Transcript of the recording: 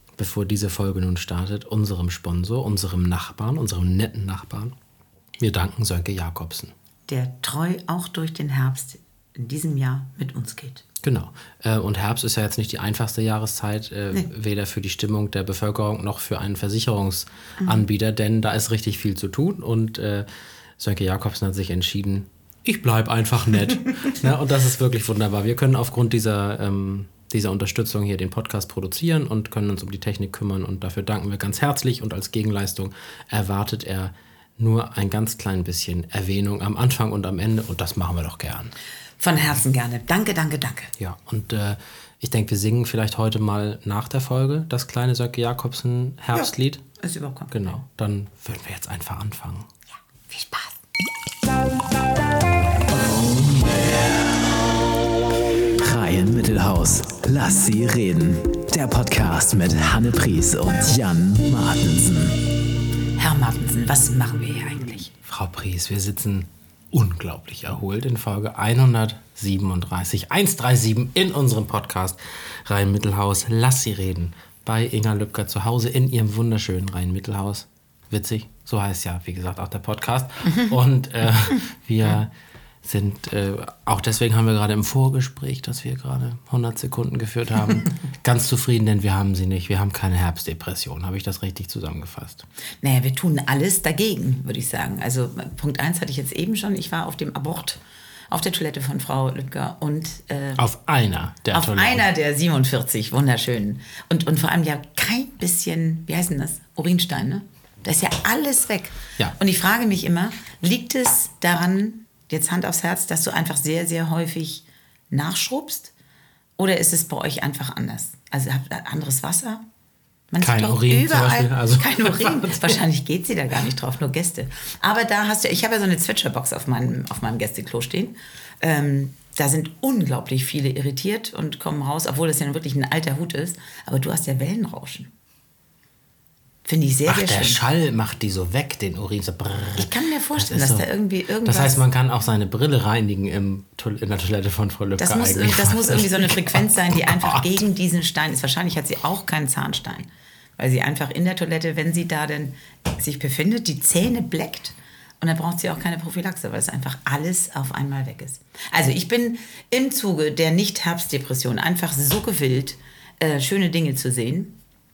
bevor diese Folge nun startet, unserem Sponsor, unserem Nachbarn, unserem netten Nachbarn. Wir danken Sönke Jakobsen. Der treu auch durch den Herbst in diesem Jahr mit uns geht. Genau. Äh, Und Herbst ist ja jetzt nicht die einfachste Jahreszeit, äh, Nee. weder für die Stimmung der Bevölkerung noch für einen Versicherungsanbieter, denn da ist richtig viel zu tun. Und äh, Sönke Jakobsen hat sich entschieden, ich bleib einfach nett. ja, und das ist wirklich wunderbar. Wir können aufgrund dieser, ähm, dieser Unterstützung hier den Podcast produzieren und können uns um die Technik kümmern. Und dafür danken wir ganz herzlich. Und als Gegenleistung erwartet er nur ein ganz klein bisschen Erwähnung am Anfang und am Ende. Und das machen wir doch gern. Von Herzen gerne. Danke, danke, danke. Ja, und äh, ich denke, wir singen vielleicht heute mal nach der Folge das kleine Söcke Jakobsen Herbstlied. Ist überhaupt kein Genau, dann würden wir jetzt einfach anfangen. Ja, viel Spaß. Mittelhaus. Lass sie reden. Der Podcast mit Hanne Pries und Jan Martensen. Herr Martensen, was machen wir hier eigentlich? Frau Pries, wir sitzen unglaublich erholt in Folge 137, 137 in unserem Podcast Rhein Mittelhaus. Lass sie reden. Bei Inga Lübcker zu Hause in ihrem wunderschönen Rhein Mittelhaus. Witzig, so heißt ja, wie gesagt, auch der Podcast. Und äh, wir sind, äh, auch deswegen haben wir gerade im Vorgespräch, das wir gerade 100 Sekunden geführt haben, ganz zufrieden, denn wir haben sie nicht. Wir haben keine Herbstdepression. Habe ich das richtig zusammengefasst? Naja, wir tun alles dagegen, würde ich sagen. Also Punkt eins hatte ich jetzt eben schon. Ich war auf dem Abort auf der Toilette von Frau Lübcker und äh, Auf einer der auf Toiletten. einer der 47 wunderschönen. Und, und vor allem ja kein bisschen, wie heißt denn das? Urinstein, ne? Da ist ja alles weg. Ja. Und ich frage mich immer, liegt es daran, jetzt Hand aufs Herz, dass du einfach sehr, sehr häufig nachschrubbst? Oder ist es bei euch einfach anders? Also habt ihr anderes Wasser? Man Kein Urin überall, also- kein Urin. Wahrscheinlich geht sie da gar nicht drauf, nur Gäste. Aber da hast du, ich habe ja so eine Zwitscherbox auf meinem, auf meinem Gästeklo stehen. Ähm, da sind unglaublich viele irritiert und kommen raus, obwohl das ja wirklich ein alter Hut ist. Aber du hast ja Wellenrauschen. Finde ich sehr, Ach, sehr der schön. Schall macht die so weg, den Urin. So brrr. Ich kann mir vorstellen, Das dass ist da irgendwie irgendwas. Das heißt, man kann auch seine Brille reinigen im, in der Toilette von Frau Lübcker Das muss, das muss irgendwie so eine Frequenz sein, die Oh einfach gegen diesen Stein ist. Wahrscheinlich hat sie auch keinen Zahnstein. Weil sie einfach in der Toilette, wenn sie da denn sich befindet, die Zähne bleckt. Und dann braucht sie auch keine Prophylaxe, weil es einfach alles auf einmal weg ist. Also ich bin im Zuge der Nicht-Herbstdepression einfach so gewillt, äh, schöne Dinge zu sehen.